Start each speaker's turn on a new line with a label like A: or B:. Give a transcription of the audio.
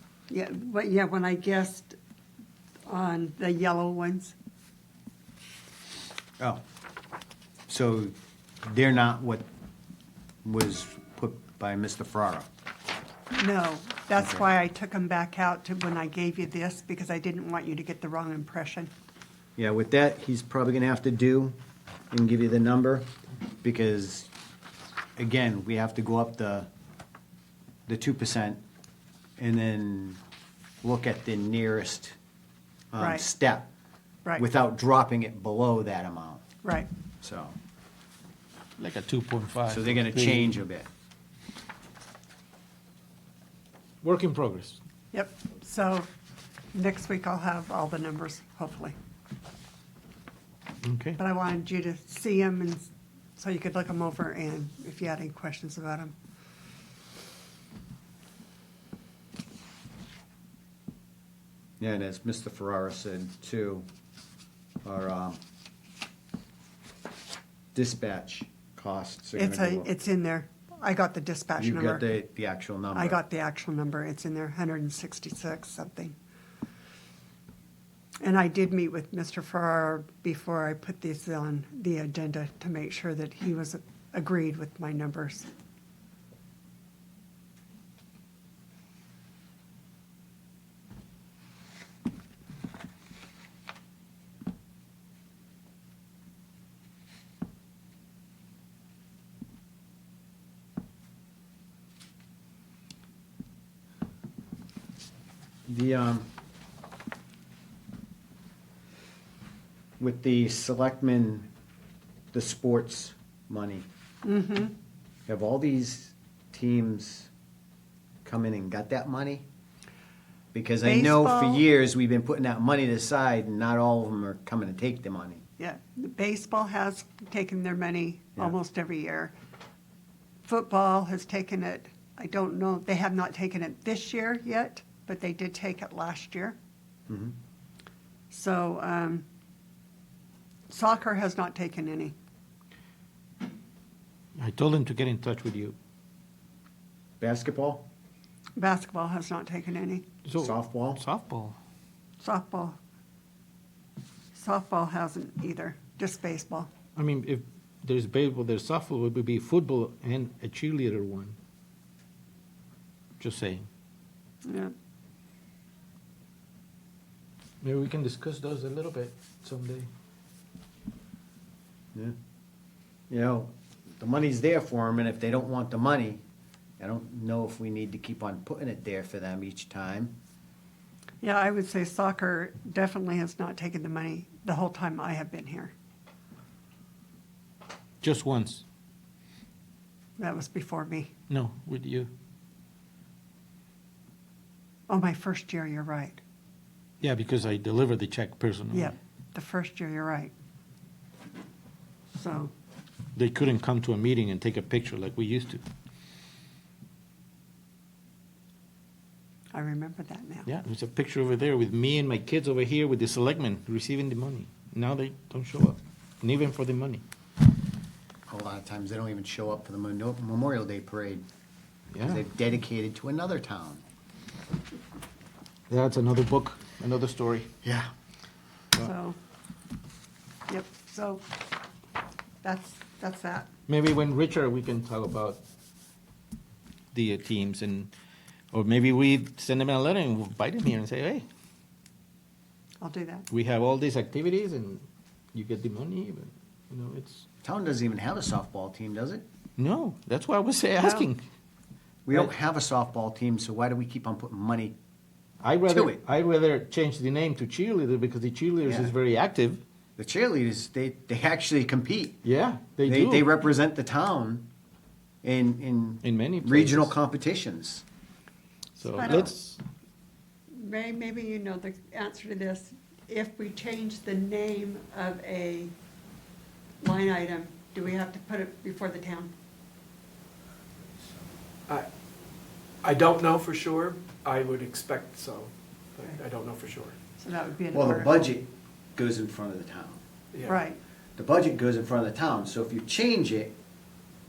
A: Yeah, but yeah, when I guessed on the yellow ones,
B: Oh, so they're not what was put by Mr. Ferraro?
A: no. That's
B: Okay.
A: why I took them back out to when I gave you this, because I didn't want you to get the wrong impression.
B: Yeah, with that, he's probably gonna have to do and give you the number, because, again, we have to go up the, the two percent and then look at the nearest, um,
A: Right.
B: step.
A: Right.
B: Without dropping it below that amount,
A: Right,
B: so,
C: like a two point five.
B: so they're gonna change a bit.
C: Work in progress.
A: yep. So next week I'll have all the numbers, hopefully.
C: Okay.
A: But I wanted you to see them and s- so you could look them over and if you had any questions about them.
B: Yeah, and as Mr. Ferrara said too, our um, dispatch costs are
A: It's
B: gonna
A: a,
B: go up.
A: it's in there. I got the dispatch
B: You
A: number.
B: got the, the actual number?
A: I got the actual number, it's in there, hundred and sixty-six something. And I did meet with Mr. Farrar before I put these on the agenda to make sure that he was agreed with my numbers.
B: The, um, with the selectmen, the sports money. Have all these teams come in and got that money? Because I know for
A: Baseball-
B: years, we've been putting that money aside and not all of them are coming to take the money.
A: Yeah, baseball has taken their money
B: Yeah.
A: almost every year. Football has taken it, I don't know, they have not taken it this year yet, but they did take it last year.
B: Mm-hmm.
A: So, um, soccer has not taken any.
C: I told him to get in touch with you.
B: Basketball?
A: Basketball has not taken any.
C: So-
B: Softball?
C: Softball.
A: Softball. Softball hasn't either, just baseball.
C: I mean, if there's baseball, there's softball, it would be football and a cheerleader one. Just saying.
A: Yeah.
C: Maybe we can discuss those a little bit someday.
B: Yeah. You know, the money's there for them, and if they don't want the money, I don't know if we need to keep on putting it there for them each time.
A: Yeah, I would say soccer definitely has not taken the money the whole time I have been here.
C: Just once.
A: That was before me.
C: No, with you.
A: Oh, my first year, you're right.
C: Yeah, because I deliver the check personally.
A: Yeah, the first year, you're right. So,
C: They couldn't come to a meeting and take a picture like we used to.
A: I remember that now.
C: Yeah, there's a picture over there with me and my kids over here with the selectmen receiving the money. Now they don't show up, and even for the money.
B: A lot of times, they don't even show up for the Memo- Memorial Day Parade. 'cause
C: Yeah.
B: They're dedicated to another town.
C: That's another book, another story.
B: Yeah.
A: So, yep, so that's, that's that.
C: Maybe when Richard, we can talk about the uh, teams and, or maybe we send them a letter and we'll invite them here and say, hey,
A: I'll do that.
C: we have all these activities and you get the money, but, you know, it's,
B: Town doesn't even have a softball team, does it?
C: no, that's why I was asking.
B: We don't
C: Right.
B: have a softball team, so why do we keep on putting money?
C: I
B: Do
C: rather,
B: it.
C: I rather change the name to cheerleader because the cheerleaders
B: Yeah.
C: is very active.
B: The cheerleaders, they, they actually compete.
C: Yeah, they
B: They,
C: do.
B: they represent the town in, in.
C: In many
B: Regional
C: places.
B: competitions.
C: So
A: Spot on.
C: let's,
A: Ray, maybe you know the answer to this. If we change the name of a line item, do we have to put it before the town?
D: I, I don't know for sure. I would expect so, but I don't know for sure.
A: So that would be an
B: Well,
A: order.
B: the budget goes in front of the town.
D: Yeah.
A: Right,
B: The budget goes in front of the town, so if you change it,